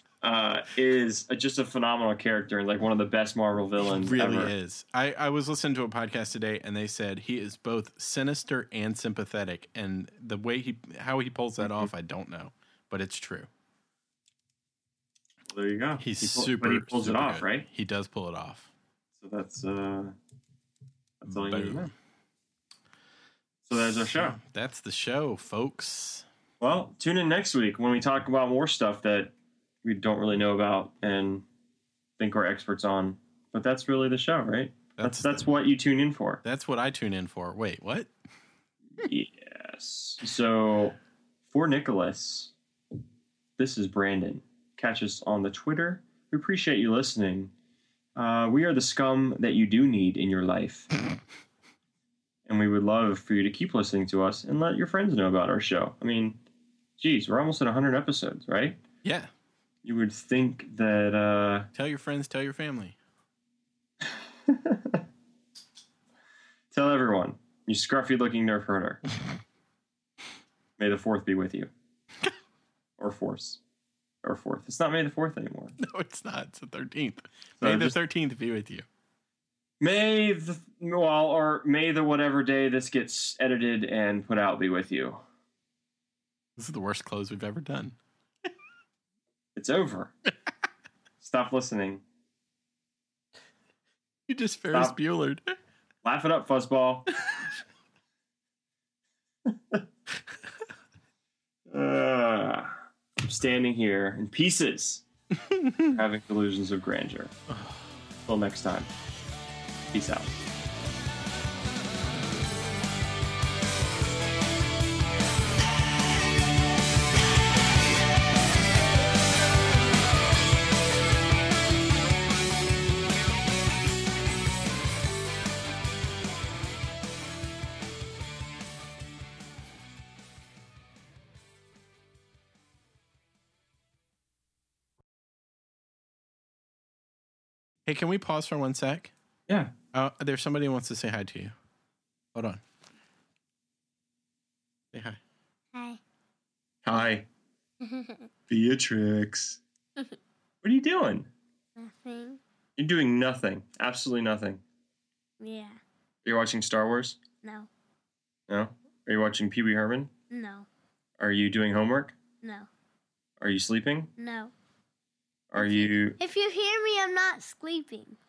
Uh, is a, just a phenomenal character and like one of the best Marvel villains really ever. is. I, I was listening to a podcast today and they said he is both sinister and sympathetic. And the way he, how he pulls that off, I don't know, but it's true. There you go. He's He pull- super. But he pulls super it off, good. right? He does pull it off. So that's uh, that's all you need to know. Boom. So there's our show. That's the show, folks. Well, tune in next week when we talk about more stuff that we don't really know about and think we're experts on. But that's really the show, right? That's the- that's what you tune in for. that's what I tune in for. Wait, what? Yes. So for Nicholas, this is Brandon. Catch us on the Twitter. We appreciate you listening. Uh, we are the scum that you do need in your life. and we would love for you to keep listening to us and let your friends know about our show. I mean, geez, we're almost at 100 episodes, right? Yeah, You would think that, uh, tell your friends, tell your family. tell everyone, you scruffy looking nerf herder. May the fourth be with you. or force. Or fourth. It's not May the fourth anymore. No, it's not. It's the thirteenth. So May the just- thirteenth be with you. May the well, or May the whatever day this gets edited and put out be with you. This is the worst close we've ever done. It's over. Stop listening. You just Ferris Stop. Buellered. Laugh it up, fuzzball. uh, I'm standing here in pieces, having delusions of grandeur. Till next time. Peace out. Hey, can we pause for one sec? Yeah. Uh, there's somebody who wants to say hi to you. Hold on. Say hi. Hi. Hi, Beatrix. what are you doing? Nothing. You're doing nothing. Absolutely nothing. Yeah. Are you watching Star Wars? No. No. Are you watching Pee Wee Herman? No. Are you doing homework? No. Are you sleeping? No. Are you? If you hear me, I'm not sleeping.